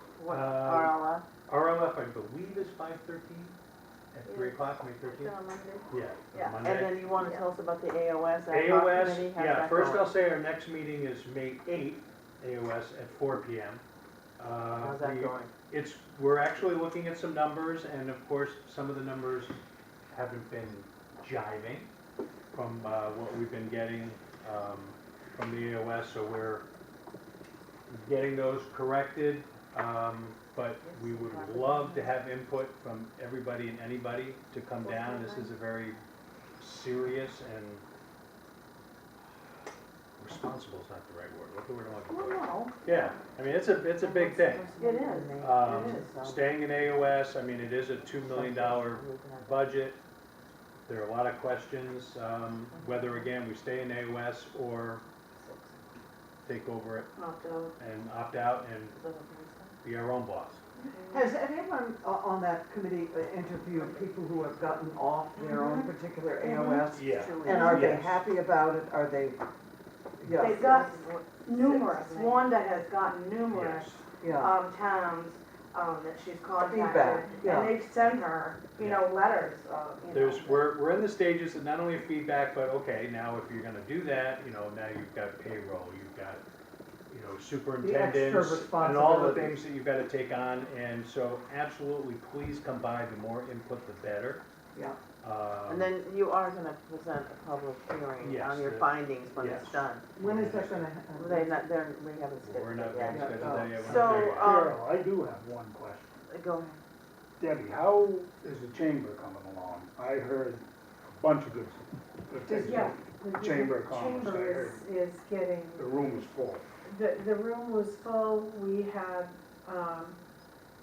what, Uh, RLF? RLF, I believe is five thirteen, at three o'clock, May Let's do thirteenth. on Monday. Yeah, Yeah. on And Monday. then you wanna tell us about the AOS, ad hoc committee, AOS, how's yeah, that first going? I'll say our next meeting is May eighth, AOS at four P M. Uh, How's that going? It's, we're actually looking at some numbers, and of course, some of the numbers haven't been jiving from uh, what we've been getting um, from the AOS, so we're getting those corrected. um, But we would love to have input from everybody and anybody to come down. This is a very serious and responsible is not the right word. What the word am I looking for? Well, Yeah, I mean, it's a, it's a big thing. It is. Um, It is, so- Staying in AOS, I mean, it is a two million dollar budget. There are a lot of questions, um, whether again, we stay in AOS or take over it Not though, and opt out and be our own boss. Has anyone o- on that committee uh, interviewed people who have gotten off their own Mm-hmm. particular AOS? Yeah. And are they Yes. happy about it? Are they, yeah, They've got numerous, Wanda has gotten numerous, Yes. yeah. um, towns, um, that she's contacted. Feedback, yeah. And they've sent her, you know, letters of, you know. There's, we're, we're in the stages of not only feedback, but okay, now if you're gonna do that, you know, now you've got payroll, you've got, you know, superintendents and all the responsibilities. things that you've gotta take on, and so absolutely, please come by, the more input, the better. Yeah. Um, And then you are gonna present a public hearing Yes, on your the- findings when it's yes. done. When is that gonna They're happen? not, they're, we haven't We're scheduled not it gonna yet. Yeah. oh. schedule that yet. we're not So, there yet. um, Carol, I do have one question. Go ahead. Debbie, how is the chamber coming along? I heard a bunch of good, good things. Yeah. Chamber of Commerce, I Chamber is, is getting, The room was full. the, the room was full, we had, um,